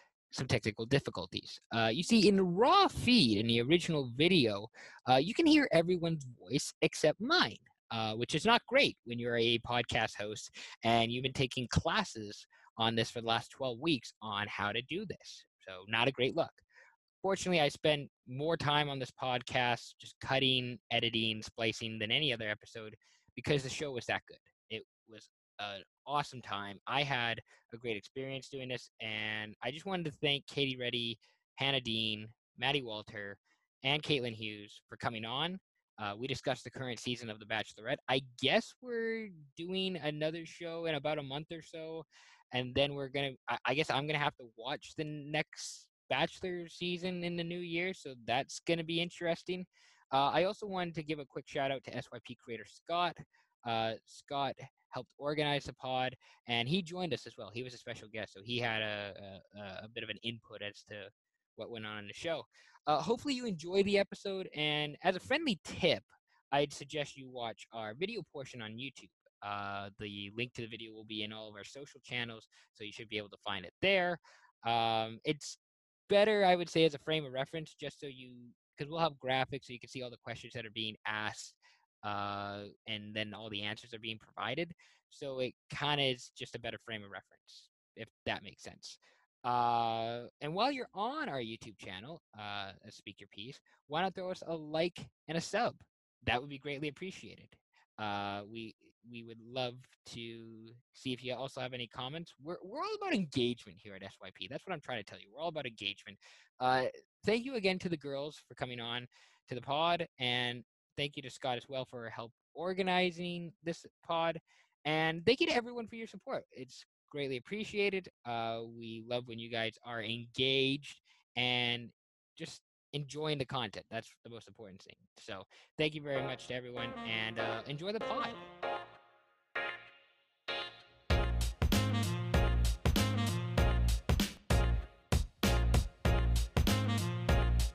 some technical difficulties. Uh, you see, in the raw feed in the original video, uh, you can hear everyone's voice except mine, uh, which is not great when you're a podcast host and you've been taking classes on this for the last 12 weeks on how to do this. So, not a great look fortunately i spend more time on this podcast just cutting editing splicing than any other episode because the show was that good it was an awesome time i had a great experience doing this and i just wanted to thank katie reddy hannah dean maddie walter and caitlin hughes for coming on uh, we discussed the current season of the bachelorette i guess we're doing another show in about a month or so and then we're gonna I, I guess i'm gonna have to watch the next bachelor season in the new year so that's gonna be interesting uh, i also wanted to give a quick shout out to syp creator scott uh, scott helped organize the pod and he joined us as well he was a special guest so he had a, a, a bit of an input as to what went on in the show uh, hopefully you enjoy the episode and as a friendly tip i'd suggest you watch our video portion on youtube uh, the link to the video will be in all of our social channels so you should be able to find it there um, it's better i would say as a frame of reference just so you because we'll have graphics so you can see all the questions that are being asked uh, and then all the answers are being provided so it kind of is just a better frame of reference if that makes sense uh, and while you're on our youtube channel uh, uh, speak your piece why not throw us a like and a sub that would be greatly appreciated uh, we we would love to see if you also have any comments. We're we're all about engagement here at SYP. That's what I'm trying to tell you. We're all about engagement. Uh, thank you again to the girls for coming on to the pod, and thank you to Scott as well for help organizing this pod, and thank you to everyone for your support. It's greatly appreciated. Uh, we love when you guys are engaged and just enjoying the content. That's the most important thing. So thank you very much to everyone, and uh, enjoy the pod.